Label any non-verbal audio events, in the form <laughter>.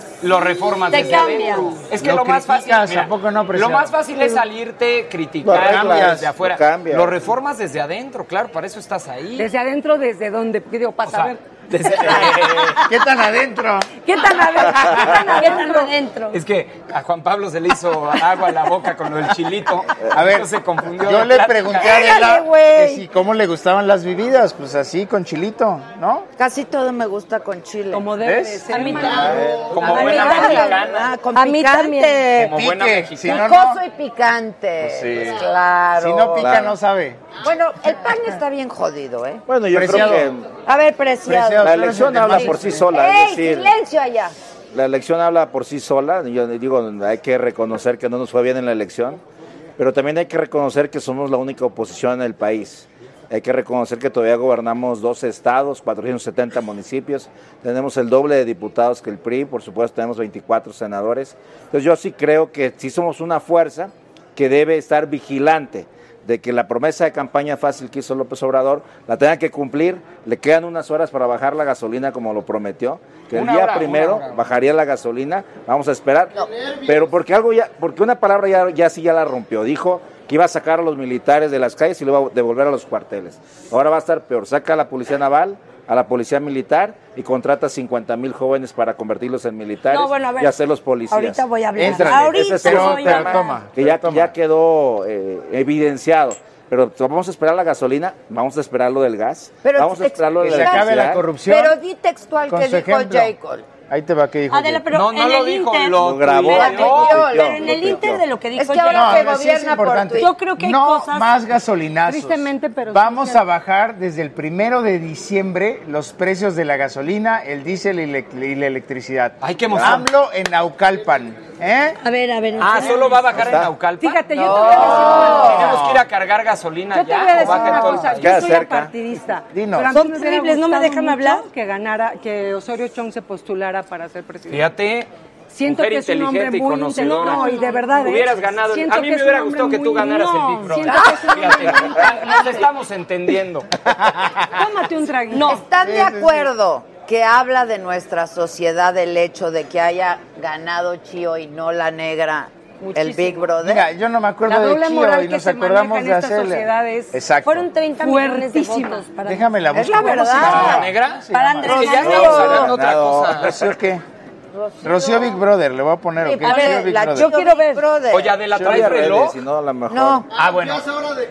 Lo reformas Te desde cambia. adentro. Es que lo, Lo más fácil, criticas, mira, ¿a poco no, lo preciado? más fácil es salirte, Lo criticar cambias, desde afuera. lo cambias. Lo reformas desde adentro, claro, para eso estás ahí. <laughs> Desde adentro, ¿desde dónde? Digo, O para sea, saber. <laughs> ¿Qué tan adentro? ¿Qué tan adentro? ¿Qué tan adentro? Es que a Juan Pablo se le hizo agua a la boca con el chilito. A ver, se confundió. Yo la le plática. pregunté a Adela que si cómo le gustaban las bebidas, pues así, con chilito, ¿no? Casi todo me gusta con chile. Como debe ¿Ves? de ser, A mí hermano. también. Como A mí buena también. mexicana. Ah, con A mí picante. también. Como buena Pique, mexicana. si no, no. Picoso y picante. Pues sí. Claro. Si no pica, Claro. no sabe. Bueno, el pan está bien jodido, ¿eh? Bueno, yo Preciado. creo que A ver, preciado. La elección habla por sí sola, es ¡Ey, decir- silencio allá! la elección habla por sí sola. Yo digo, hay que reconocer que no nos fue bien en la elección, pero también hay que reconocer que somos la única oposición en el país. Hay que reconocer que todavía gobernamos 12 estados, 470 municipios, tenemos el doble de diputados que el PRI, por supuesto tenemos 24 senadores. Entonces yo sí creo que sí somos una fuerza que debe estar vigilante de que la promesa de campaña fácil que hizo López Obrador la tenga que cumplir, le quedan unas horas para bajar la gasolina como lo prometió, que el Una día hora, primero una hora. bajaría la gasolina, vamos a esperar, pero porque algo ya, porque una palabra ya, ya sí ya la rompió, dijo que iba a sacar a los militares de las calles y lo iba a devolver a los cuarteles. Ahora va a estar peor, saca a la policía naval, a la policía militar y contrata 50 mil jóvenes para convertirlos en militares No, bueno, a ver. y hacerlos policías. Ahorita voy a hablar. Éntrale, Ahorita ese es voy otro a tema hablar. que ya, ya quedó eh, evidenciado. Pero vamos a esperar la gasolina, vamos a esperar lo del gas, Pero vamos a ex- esperar lo de Que se acabe la electricidad. corrupción. Pero di textual Con que su dijo ejemplo. Jacob. Ahí te va que dijo. Adela, Jake. pero en el Inter, lo grabó, Espérate, lo yo- tuiteó, pero en lo el Inter tuiteó. de lo que dijo Es que ahora Gerardo, se pero sí es gobierna por importante. tu- Yo creo que hay no cosas- más gasolinazos. Tristemente, pero sí es Vamos cierto. a bajar desde el primero de diciembre los precios de la gasolina, el diésel y, la- y la electricidad. Hay que emoción. AMLO en Naucalpan. ¿eh? A ver, a ver. Ah, solo va a bajar en Naucalpan. Fíjate, yo te voy a decir una Tenemos que cosa. ir a cargar gasolina Yo te ya. voy a o decir baja en una todo el cosa. país. Yo soy apartidista. Dinos. Pero a mí Son me hubiera terribles, no me gustado dejan mucho hablar. Que ganara, que Osorio Chong se postulara para ser presidente. Fíjate. Siento mujer que es un hombre inteligente y muy conocedora. inteligente. No, y de verdad, ¿eh? Hubieras ganado. Siento a mí que es un me hubiera hombre gustado que tú muy- ganaras No, el Big Brother. siento que es un Fíjate, nos estamos entendiendo. Tómate un traguito. ¿Están de acuerdo que habla de nuestra sociedad el hecho de que haya ganado Chío y no la negra el Big Brother? Mira, yo no me acuerdo La doble de Chío moral y que nos se acordamos maneja en de esta sociedad hacerle. es- Exacto. Fueron 30 millones de Fuertísimo. votos para Déjame la Es busco. la ¿Cómo se verdad. llama? ¿Negra? ¿Cómo se Para llama? Andrés Es que ya Manuel. estamos hablando de otra No, cosa. ¿Rocío qué? Rocío Big Brother, le voy a poner. ¿ok? A ver, Rocío Big la Brother. Yo quiero ver. Oye, Adela, Yo ¿traes ya redes, reloj? si no, a lo mejor. No. Ah, bueno.